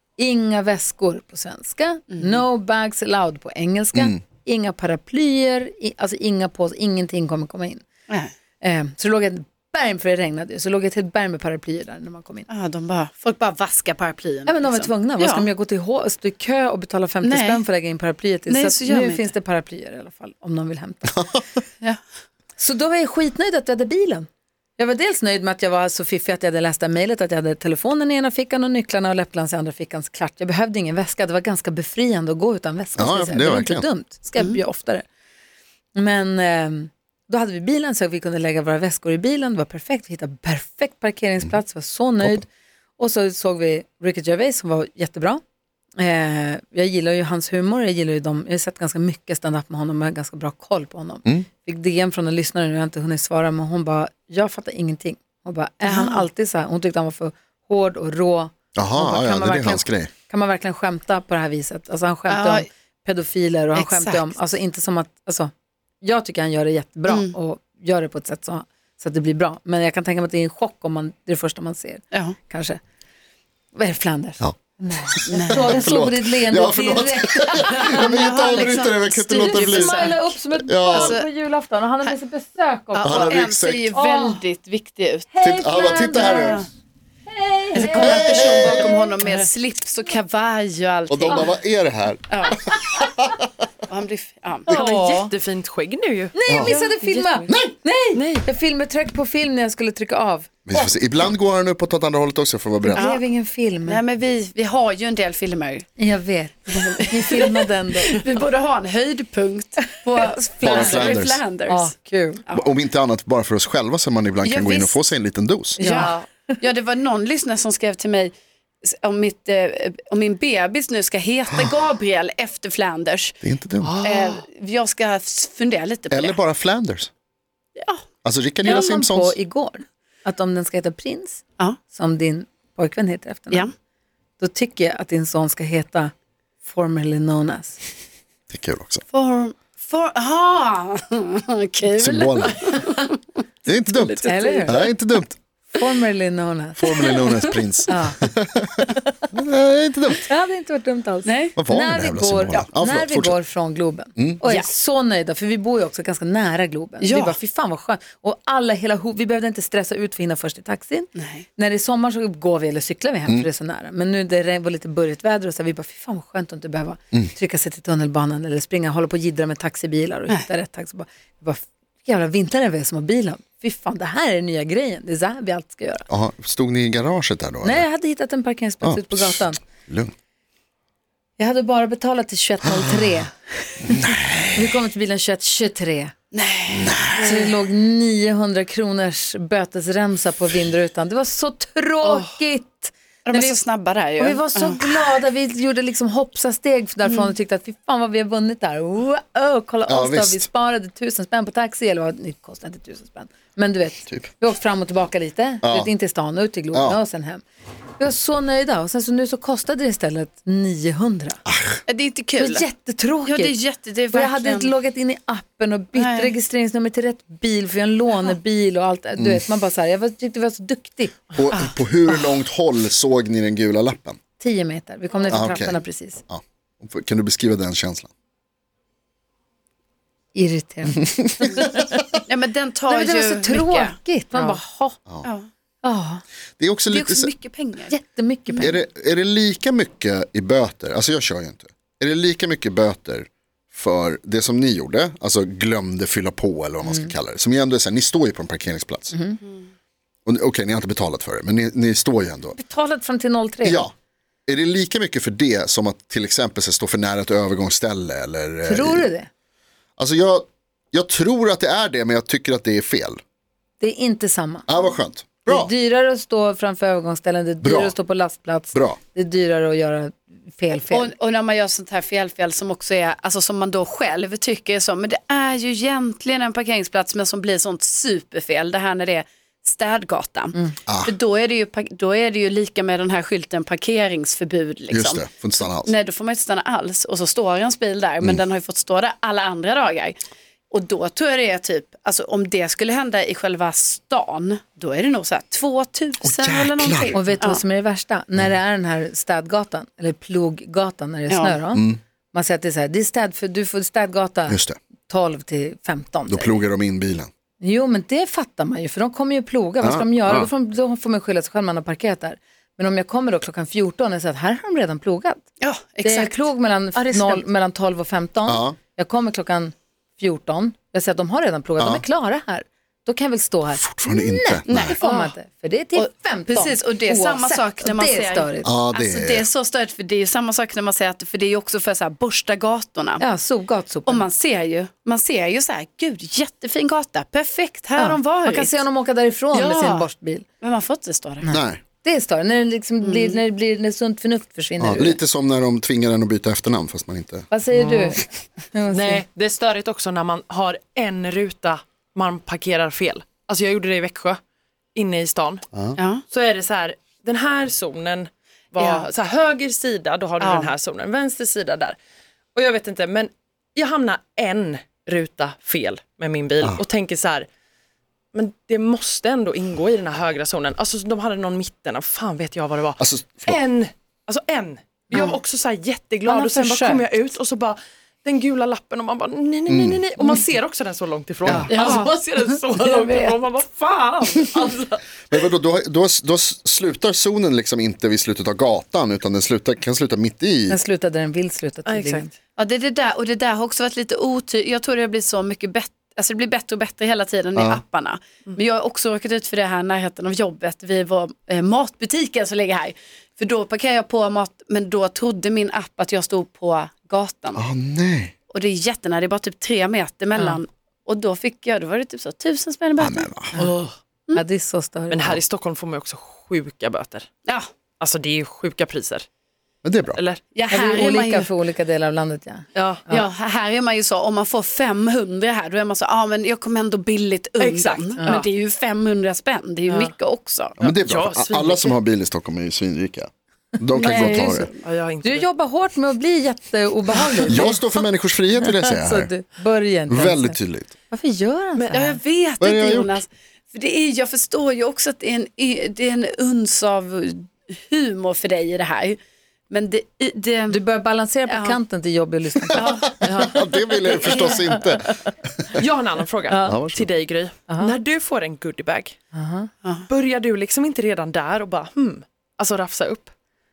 Inga väskor på svenska, no bags allowed på engelska, inga paraplyer, i, alltså inga påsar, ingenting kommer komma in. Nej. Eh, så det låg ett berg, för det regnade ju, så det låg ett helt berg med paraplyer där när man kom in. Ja, Ah, de bara, folk bara vaskar paraplyen. Ja, men de var liksom. tvungna, vad ska Ja. de göra? Gå till H- stå i kö och betala 50 Nej. spänn för att lägga in paraplyet i? Nej, så att så gör nu man inte. finns det paraplyer i alla fall, om någon vill hämta. Ja. Så då var jag skitnöjd att jag hade bilen. Jag var dels nöjd med att jag var så fiffig att jag hade läst det här mejlet, att jag hade telefonen i ena fickan och nycklarna och läppglans i andra fickan. Så klart, jag behövde ingen väska. Det var ganska befriande att gå utan väska. Ja, ska jag ja, säga. det det var verkligen. Mm. inte dumt. ska jag göra oftare. Men eh, då hade vi bilen så vi kunde lägga våra väskor i bilen. Det var perfekt. Vi hittade perfekt parkeringsplats. Mm. var så nöjd. Och så såg vi Ricky Gervais som var jättebra. Eh, jag gillar ju hans humor, jag gillar ju dem. Jag har sett ganska mycket stand-up med honom och jag har ganska bra koll på honom. Mm. Fick DM från en lyssnare nu, jag har inte hunnit svara, men hon bara, jag fattar ingenting. Hon bara, är han alltid så här? Hon tyckte han var för hård och rå. Hon Jaha, bara, kan ja, ja, man det är verkligen- hans grej. Kan man verkligen skämta på det här viset? Alltså han skämtade Ja, om pedofiler och han exakt. Mm. skämtade om, alltså inte som att, alltså, jag tycker han gör det jättebra och gör det på ett sätt så, så att det blir bra. Men jag kan tänka mig att det är en chock om man, det är det första man ser Ja. kanske. Vad är det, Flanders? Ja. Nej. Jag såg- såg på ditt leende Ja, förlåt. direkt. Jag vill inte har avbryta liksom det, men jag kan inte styrt låta Du bli. smilade upp som ett Ja. barn Alltså- på julafton och han hade med sig besök också. Han hade Och en ser ryggsäck. ju Åh. väldigt viktig ut. Hej Titta, han bara, titta här nu. Flanders! Hej, Kommer en hej! person bakom honom med slips och kavaj och allting. Och de bara, vad är det här? Och han blir, ja. Han har Ja. jättefint skägg nu ju. Nej, jag missade filma! Nej! Nej. Jag filmade tryck på film när jag skulle trycka av. Vi får se. Ibland går han upp och tar åt andra hållet också för att vara Det beredd. blev ingen film. Nej men vi, vi har ju en del filmer. Jag vet. Vi filmade den då. Vi borde ha en höjdpunkt på Flanders. Flanders. Flanders. Ja, Ja. kul. Om inte annat bara för oss själva så man ibland Ja, kan gå in och visst. få sig en liten dos. Ja. det var någon lyssnare som skrev till mig s- om, mitt, eh, om min bebis nu ska heta Gabriel efter Flanders. Det är inte dumt. Eh, jag ska s- fundera lite på Eller det. bara Flanders. Ja. Alltså Rickard Jag gillar kom på Simpsons. igår att om den ska heta Prins, Ja. som din pojkvän heter efter Mm. Ja. då tycker jag att din son ska heta formerly known as. Det är kul också. Form, for, aha, kul. Symbolen. Det är inte dumt. Eller hur? Nej, inte dumt. Formerly known as. Formerly known as prins. Nej, inte dumt. Det hade inte varit dumt alls. Nej. Vad var när den vi, jävla går, symbolen? ja, Ja, när förlåt, vi fortsätt. Mm. går från Globen och är Ja. så nöjda för vi bor ju också ganska nära Globen. Ja. Vi bara, fy fan vad skönt. Och alla, hela, ho- vi behövde inte stressa ut för att hinna först i taxin. Nej. När det är sommar så går vi eller cyklar vi hem Mm. för det är så nära. Men nu det regn- var lite burrigt väder och så här, vi bara, fy fan vad skönt att inte behöva Mm. trycka sig till tunnelbanan eller springa, hålla på och jiddra med taxibilar och hitta rätt taxi. Bara, vi bara, "Vilka jävla vintrar vi är som har bilen. Fy fan, det här är den nya grejen. Det är så här vi alltid ska göra. Jaha, stod ni i garaget där då? Nej, eller? jag hade hittat en parkeringsplats Ja. ute på gatan. Lugnt. Jag hade bara betalat till 21.03. Vi kommer till bilen 21.23. Nej. Så det låg 900 kronors bötesremsa på vindrutan. Det var så tråkigt. De är så snabba där ju. Och vi var så glada. Vi gjorde liksom hoppsasteg därifrån och tyckte att fy fan vad vi har vunnit där. Wow, kolla Mm. Ja, oss då. Vi visst. sparade tusen spänn på taxi. Eller vad, det kostade inte tusen spänn. Men du vet, Typ. vi åkte fram och tillbaka lite, Ja. du vet, in till stan och ut till Globen Ja. och sen hem. Vi var så nöjda och sen så nu så kostade det istället 900. Det är inte det kul. var jättetråkigt. Ja, det är jätte, det är och jag hade verkligen- inte loggat in i appen och bytt Nej. registreringsnummer till rätt bil för jag har en lånebil och allt. Du Mm. vet, man bara så här, jag var- tyckte vi var så duktig. På, på hur långt håll såg ni den gula lappen? 10 meter, vi kom ner till Ah, okej. trapporna precis. Ja. Kan du beskriva den känslan? Irriterande. Nej, men den tar Nej, men det var ju så tråkigt. Man Ja. bara, ha. mycket. Ja. Ja, Det är också Det är lite... också så- mycket pengar. jättemycket pengar. Är det, är det lika mycket i böter, alltså jag kör ju inte, är det lika mycket böter för det som ni gjorde, alltså glömde fylla på eller vad man ska kalla det, som ju ändå är så här, ni står ju på en parkeringsplats. Och Okej, ni har inte betalat för det, men ni, ni står ju ändå. Betalat fram till 03. Ja, är det lika mycket för det som att till exempel så här, stå för nära ett övergångsställe eller? eh, Tror du det? Alltså jag, jag tror att det är det, men jag tycker att det är fel. Det är inte samma. Ja, ah, vad skönt. Det Bra, är dyrare att stå framför övergångsställen, det är Bra. dyrare att stå på lastplats, bra. det är dyrare att göra fel fel. Och, och när man gör sånt här felfel som också är, alltså som man då själv tycker är så, men det är ju egentligen en parkeringsplats men som blir sånt superfel, det här när det är städgata. Mm. För då är, det ju, park- då är det ju lika med den här skylten parkeringsförbud liksom. Just det, får inte stanna alls. Nej, då får man inte stanna alls och så står ens bil där, men Mm. den har ju fått stå där alla andra dagar. Och då tror jag det är typ, alltså om det skulle hända i själva stan, då är det nog så här 2000 Åh, eller jäklar. någonting. Och vet du ja. vad som är det värsta? När det är den här städgatan, eller ploggatan när det är Ja. snö då. Man säger att det är så här, det är städ för, du får städgata Mm. Just det, 12 till 15. då säger plogar de in bilen. Jo, men det fattar man ju, för de kommer ju ploga. Vad ska Ja, de göra? ja. Då, får de, då får man skylla sig själv, man har parkerat där. Men om jag kommer då klockan 14 och säger att här har de redan plogat. ja, Det är exakt. plog mellan, det är noll, sant. mellan 12 och 15. Ja. Jag kommer klockan 14. Jag ser att de har redan plogat, de är klara här. Då kan jag väl stå här. Fortfarande inte. Nej, det får man inte. För det är till Och- 15. precis, och det är samma sak när och man det är ser- störigt. Ja, det alltså, är... det är så störigt för det är ju samma sak när man säger att, för det är ju också för så här, borsta gatorna. Ja, so, Och gatsoporna. man ser ju, man ser ju så här, gud jättefin gata, perfekt, här Ja, har de varit. Man kan se honom åka därifrån med Ja. sin borstbil. Men man får inte stå där. Nej. Det är större, när det, liksom Mm. blir, när det blir när sunt förnuft försvinner Ja, ur det. lite som när de tvingar en att byta efternamn fast man inte... Vad säger du? Nej, det är störigt också när man har en ruta man parkerar fel. Alltså jag gjorde det i Växjö, inne i stan. Ja. Så är det så här, den här zonen var Ja. så här, höger sida, då har du Ja. den här zonen, vänster sida där. Och jag vet inte, men jag hamnar en ruta fel med min bil och tänker så här, men det måste ändå ingå i den här högra zonen. Alltså de hade någon mitten, och fan vet jag vad det var. Alltså, förlåt. En, alltså en. Jag var också så här Man jätteglad har och sen bara försökt. kom jag ut och så bara den gula lappen och man bara nej, nej, nej, nej, nej. Och man ser också den så långt ifrån. Alltså man ser den så långt vet. ifrån. Man bara fan. Alltså, Men vadå, då, då, då slutar zonen liksom inte vid slutet av gatan utan den slutar, kan sluta mitt i. Den slutade där den vill sluta tydligen. Ja, det är det där. Och det där har också varit lite otydligt. Jag tror det har blivit så mycket bättre. Alltså det blir bättre och bättre hela tiden i apparna. Men jag har också råkat ut för det här i närheten av jobbet vid vår eh, matbutiken som ligger här. För då parkerar jag på mat, men då trodde min app att jag stod på gatan. Ah, nej. Och det är jättenära, det är bara typ tre meter mellan. Och då fick jag, då var det typ så tusen spänn i böter. Ja, Mm. det är så störigt. Men här i Stockholm får man ju också sjuka böter. Ja, Alltså det är ju sjuka priser. Men det är bra. Eller? ja, Ja, här det är är man olika ju, för olika delar av landet ja. Ja. ja, här är man ju så, om man får 500 här, då är man så, ja ah, men jag kommer ändå billigt undan. Exakt, ja. Men det är ju 500 spänn, det är ju mycket också. Ja, men det är bra. Ja, för svinrika. Alla som har bil i Stockholm är ju svinrika. De kan Nej, inte ta just det. Ja, jag har inte Du jobbar hårt med att bli jätteobehaglig. Jag står för människors frihet vill jag säga Alltså, här. du, börja inte ens. Väldigt tydligt. Varför gör han så Ja, här? jag vet Vad är det jag inte har Jonas. För det är, jag förstår ju också att det är, en, y- det är en uns av humor för dig i det här. Men det... i- det Du börjar balansera på Ja. kanten till jobbig och lyssna på. ja, Ja, det vill jag ju förstås inte. Jag har en annan fråga varsågod. till dig Gry. När du får en goodiebag, börjar du liksom inte redan där och bara hmm, alltså rafsa upp?